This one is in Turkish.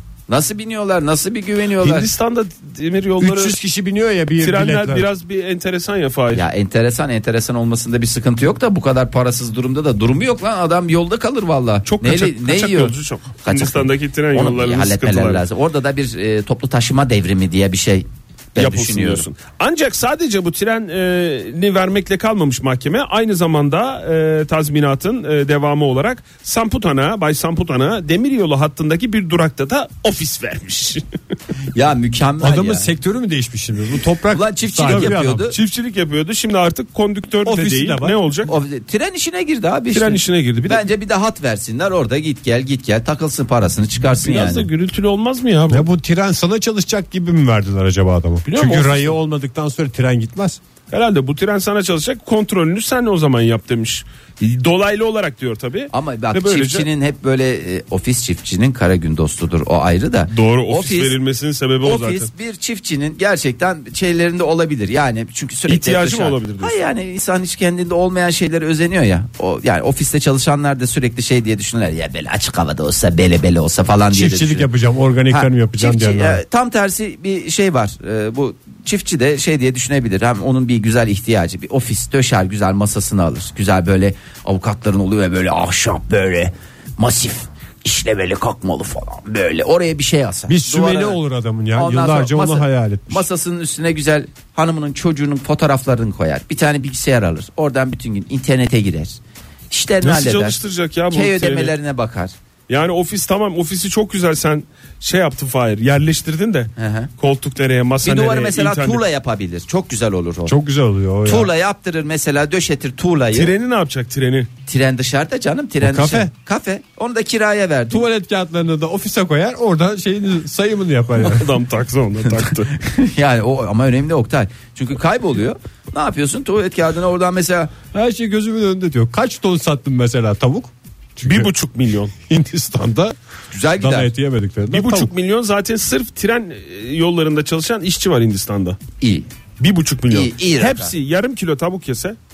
Nasıl biniyorlar? Nasıl bir güveniyorlar? Hindistan'da demir yolları 300 kişi biniyor ya bir trenler biletler. biraz bir enteresan ya Fahir. Ya enteresan enteresan olmasında bir sıkıntı yok da bu kadar parasız durumda da durumu yok lan adam yolda kalır valla. Çok kaçak- kaçak yolcu çok. Hindistan'daki tren Onu bir yollarının halletmeleri sıkıntıları. lazım. Orada da bir e, toplu taşıma devrimi diye bir şey ben yapılsın düşünüyorum. diyorsun. Ancak sadece bu treni vermekle kalmamış mahkeme aynı zamanda e, tazminatın e, devamı olarak Samputan'a, Bay Samputan'a demiryolu hattındaki bir durakta da ofis vermiş. Ya mükemmel Adamın ya. sektörü mü değişmiş şimdi? Bu toprak Ulan çiftçilik sahibi bir adam. yapıyordu. Çiftçilik yapıyordu. Şimdi artık konduktör de Ofisi değil. de var. ne olacak? O, tren işine girdi abi. işte. Tren işine girdi. Bir de- Bence bir de hat versinler orada git gel git gel takılsın parasını çıkarsın Biraz da yani. gürültülü olmaz mı ya bu? Ya bu tren sana çalışacak gibi mi verdiler acaba adamı? Biliyor Çünkü musun? rayı olmadıktan sonra tren gitmez. Herhalde bu tren sana çalışacak. Kontrolünü sen o zaman yap demiş. Dolaylı olarak diyor tabii. Ama bak Ve böylece- çiftçinin hep böyle e, ofis çiftçinin kara gün dostudur o ayrı da. Doğru ofis, verilmesinin sebebi o zaten. Ofis bir çiftçinin gerçekten şeylerinde olabilir. Yani çünkü sürekli İhtiyacı mı dışarı- olabilir diyorsun? Hayır yani insan hiç kendinde olmayan şeylere özeniyor ya. O yani ofiste çalışanlar da sürekli şey diye düşünürler. Ya böyle açık havada olsa bele bele olsa falan diye de Çiftçilik düşünürler. yapacağım, organikler mi Ha, yapacağım çiftçi, diyenler. var. e, tam tersi bir şey var. E, bu çiftçi de şey diye düşünebilir. Hem onun bir güzel ihtiyacı. Bir ofis döşer güzel masasını alır. Güzel böyle avukatların oluyor ya böyle ahşap böyle masif işlemeli kalkmalı falan böyle oraya bir şey asar. Bir sümele Duvara- olur adamın ya. Ondan Yıllarca sonra onu hayal etmiş. Masasının üstüne güzel hanımının çocuğunun fotoğraflarını koyar. Bir tane bilgisayar alır. Oradan bütün gün internete girer. İşlerini Nasıl halleder. çalıştıracak ya bu Key treni? ödemelerine bakar. Yani ofis tamam ofisi çok güzel sen şey yaptın Fahir yerleştirdin de hı. koltuk nereye masa Bir nereye duvarı mesela internet- tuğla yapabilir. Çok güzel olur o. Çok güzel oluyor o ya. Tuğla yaptırır mesela döşetir tuğlayı. Tren, Treni ne yapacak treni? dışarıda canım tren O kafe. dışarı. Kafe. Onu da kiraya verdi. Tuvalet kağıtlarını da ofise koyar oradan şeyin sayımını yapar yani. Adam taksonla taktı. yani o ama önemli Oktay. Çünkü kayboluyor. Ne yapıyorsun? Tuvalet kağıdını oradan mesela Her şey gözümün önünde diyor. Kaç ton sattın mesela tavuk? Çünkü bir buçuk milyon. Hindistan'da güzel gider. dana eti yemediklerinden Bir buçuk tavuk. milyon zaten sırf tren e, yollarında çalışan işçi var Hindistan'da. İyi. Bir buçuk milyon. İyi, iyi rakam. Hepsi yarım kilo tavuk yese